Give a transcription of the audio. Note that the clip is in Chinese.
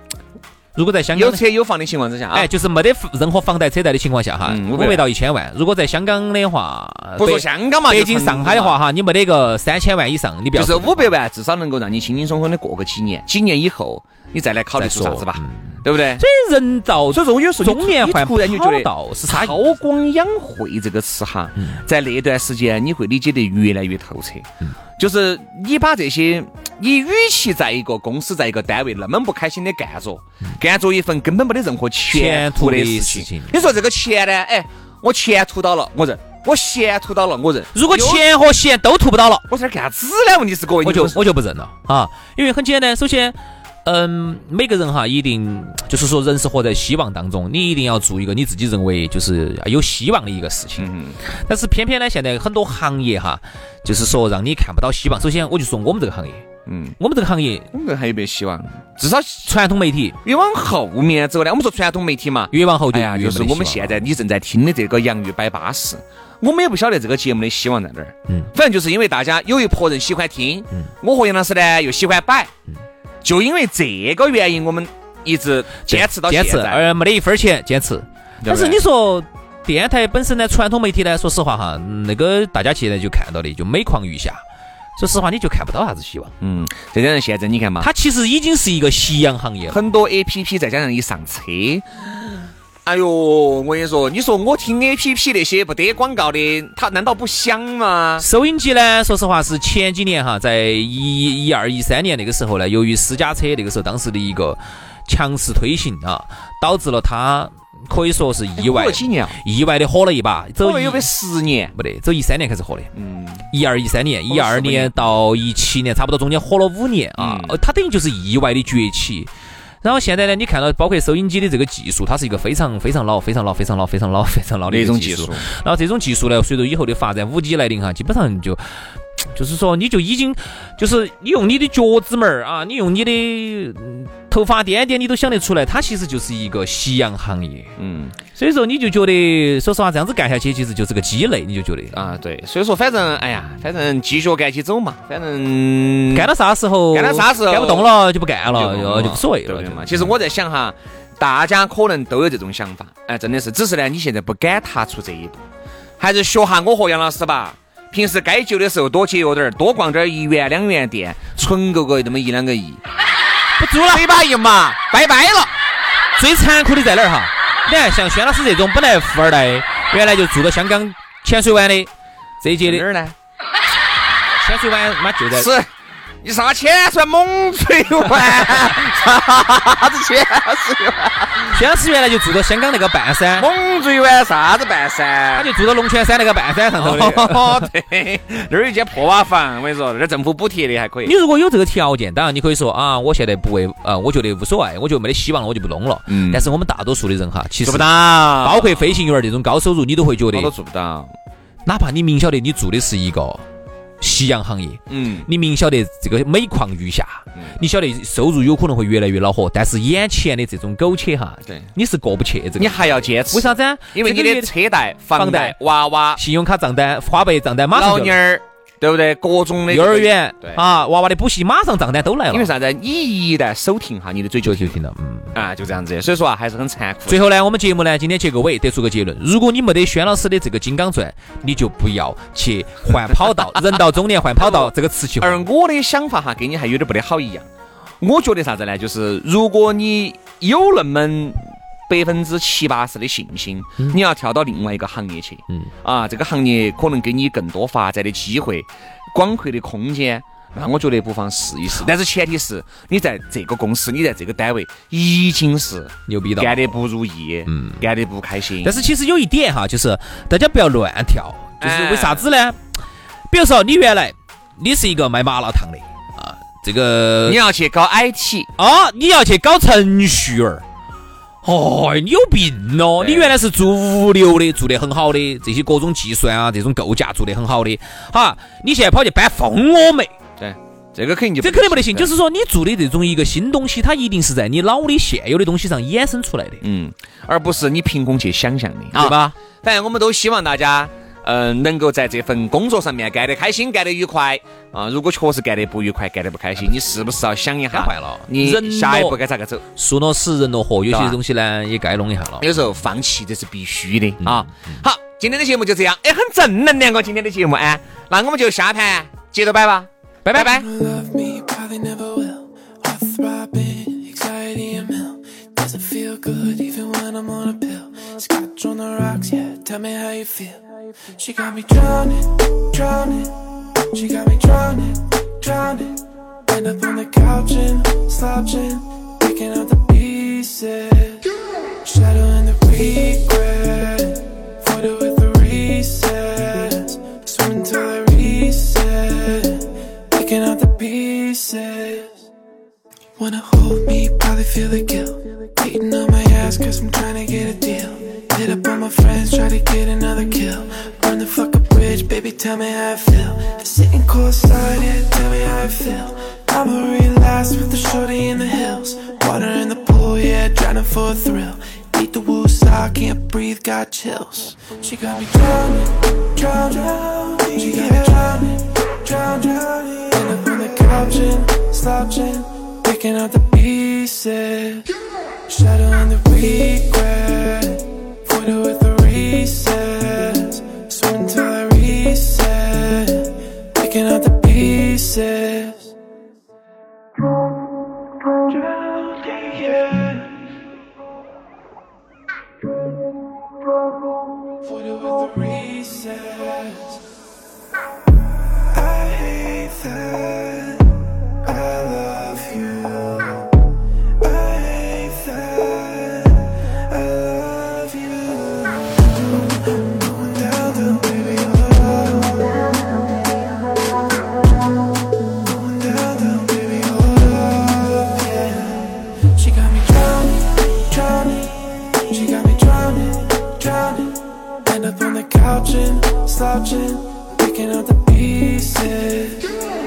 如果在香港有呢，车有房的情况之下啊哎，，就是没得房任何房贷车贷的情况下哈，嗯五500百到一千万。如果在香港的话，不说北香港嘛，北就京、成都上海的嘛话哈，你没得个三千万以上，你不要就是五百万，至少能够让你轻轻松松的过个几年，几年以后你再来考虑再做说啥子吧，嗯对不对？这人到所以说，有时候你中年你换突然就觉跑得道是啥意思韬光养晦这个词哈，嗯在那段时间你会理解得越来越透彻。就是你把这些，你与其在一个公司、在一个单位那么不开心的干着，干着一份根本没得任何前途的嗯前途的事事情情，你说这个钱呢？哎，我前途到了，我认；我闲途到了，我认。如果有，钱和闲都图不到了，我在这儿干啥子呢？问题是各位，我你就们是我就不认了啊，因为很简单，首先。嗯，每个人哈，一定就是说，人是活在希望当中，你一定要做一个你自己认为就是有希望的一个事情。嗯但是偏偏呢，现在很多行业哈，就是说让你看不到希望。首先，我就说我们这个行业，嗯。我们这个行业我们还有没有希望？至少传统媒体越往后面走呢，我们说传统媒体嘛，越往后就哎越呀，就是没得希望啊我们现在你正在听的这个《洋芋摆巴士》，我们也不晓得这个节目的希望在哪儿。嗯嗯，反正就是因为大家有一拨人喜欢听，我和杨老师呢又喜欢摆，嗯就因为这个原因，我们一直坚持到坚现持，在。而没得一分钱坚持。对但不对是你说电台本身呢，传统媒体呢，说实话哈，嗯那个大家现在就看到的就每况愈下。说实话，你就看不到啥子希望。嗯，再加上现在你看嘛，它其实已经是一个夕阳行业了。很多 A P P 再加上一上车，哎呦，我跟你说，你说我听 A P P 那些不得广告的，它难道不香吗？收音机呢，说实话是前几年哈，在一一二一三年那个时候呢，由于私家车那个时候当时的一个强势推行啊，导致了它可以说是意外过了几年啊，意外的火了一把。我走们一有没有十年？没得，走一三年开始火的，嗯，一二一三年，一火了二15年年到一七年，差不多中间火了五年啊嗯，呃它等于就是意外的崛起。然后现在呢，你看到包括收音机的这个技术，它是一个非常非常老、非常老、非常老、非常老、非常老的一那个种技技术术。，然后这种技术呢，随着以后的发展，五 G 来临哈，基本上就就是说，你就已经就是你用你的脚趾拇儿啊，你用你的嗯头发点点，你都想得出来，它其实就是一个夕阳行业。嗯所以说，你就觉得，说实话，这样子干下去，其实就是个鸡肋，你就觉得啊，啊，对，所以说反正哎呀，反正继续赶起走嘛，反正干到啥时候，嗯干到啥时候干不动了就不干就了，就就无所谓对了不对嘛。就其实我在想哈，大家可能都有这种想法，哎，真的是，只是呢，你现在不敢踏出这一步，还是学下我和杨老师吧。平时该节约的时候多节约点儿，多逛点儿一元两元店，存够个那么一两个亿，不做了。嘴巴一麻，拜拜了。最残酷的在哪儿哈？你看，像轩老师这种本来富二代，原来就住到香港浅水湾的这一届哪的儿呢？浅水湾，妈就在是，你啥钱算猛吹完， 啥子钱水完？轩老师原来就住到香港那个半山，猛追完啥子办他噻？就住到龙泉山那个半山上头的。哦，对，那儿有一间破瓦房，我跟你说，那儿政府补贴的还 可你以。如果有这个条件，当然你可以说啊，我现在不为啊，我觉得无所谓，我觉得没得希望了，我就不弄了。嗯但是我们大多数的人哈，其实做不到，包括飞行员这种高收入，你都会觉得我，都做不到。哪怕你明晓得你做的是一个夕阳行业，嗯，你明晓得这个每况愈下嗯，你晓得收入有可能会越来越恼火，但是眼前的这种苟且哈，对，你是过不去这你个。还要坚持，为啥？子啊？因为你这个的月车贷、房房贷贷、娃娃、信用卡账单、花呗账单马上老就妞儿，对不对？各种的幼儿，园对啊，娃娃的补习马上账单都来了。因为啥子？你一旦手停哈，你的嘴就就停就听到，嗯。啊，就这样子。所以说啊，还是很残酷的。最后呢，我们节目呢，今天结个尾，得出个结论：如果你没得轩老师的这个金刚钻，你就不要去换跑道。人到中年换跑 哎道，这个词气。而我的想法哈，跟你还有点不得好一样。我觉得啥子呢？就是如果你有那么百分之七八十的信心，你要跳到另外一个行业去，嗯啊，这个行业可能给你更多发展的机会、广阔的空间。那我觉得不妨试一试，但是前提是你在这个公司、你在这个单位已经是牛逼到干得不如意，嗯嗯，干得不开心。但是是其实有一点哈，就是大家不要乱跳，就是为啥子呢？比哎如说你原来你是一个卖麻辣烫的啊，这个你要去搞 IT，啊哦，你要去搞程序员儿，哦，你有病哦！你原来是做物流的，做得很好的，这些各种计算啊，这种构架做得很好的，哈，你现在跑去搬蜂窝煤，对，这个肯定就这肯定不得行。就是是说，你做的这种一个新东西，它一定是在你老的现有的东西上衍生出来的，嗯，而不是你凭空去想象的，对？吧？反正我们都希望大家，嗯、能够在这份工作上面干得开心，干得愉快啊、如果确实干得不愉快，干得不开心，你是不是要想一下啊太坏了你人下一咯步该咋个走？树挪死，人挪活，有对些吧东西呢也该弄一下了。有时候放弃这是必须的啊。好，今天的节目就这样，哎，很正能量哦，今天的节目啊，那我们就下盘接着摆吧，拜拜拜。 love me, probably never will. I throbbing, anxiety and mill. Doesn't feel good even when I'm on a pill. Scotch on the rocks, yeah. Tell me how you feel. She got me drowning, drowning. She got me drowning, drowning. End up on the couch and slouching, picking up the pieces. Shadow in the regret. Photo with the reset. Swim till I reset. Picking up the pieces. Wanna hold me, probably feel the guilt. Beating on my ass, cause I'm trying to get a deal. Hit up on my friends, try to get another kill. Burn the fuck up bridge, baby, tell me how I feel. Sitting courtside, yeah, tell me how I feel. I'ma relax with the shorty in the hills. Water in the pool, yeah, drowning for a thrill. Beat the wolves, I can't breathe, got chills. She got me drowning, drowning. She got me drowning, drowning, drowning. End up on the couch and slouching picking up the pieces. Shadow and the regret. Voided with the recess. Swim till I reset. Picking up the pieces. Drown, yeah, yeah. Voided with the recess. I hate that. I love you. I hate that. I love you. Going down the baby hole. Going down the baby hole. Yeah. She got me drowning, drowning. She got me drowning, drowning. End up on the couch and slouching, picking up the pieces.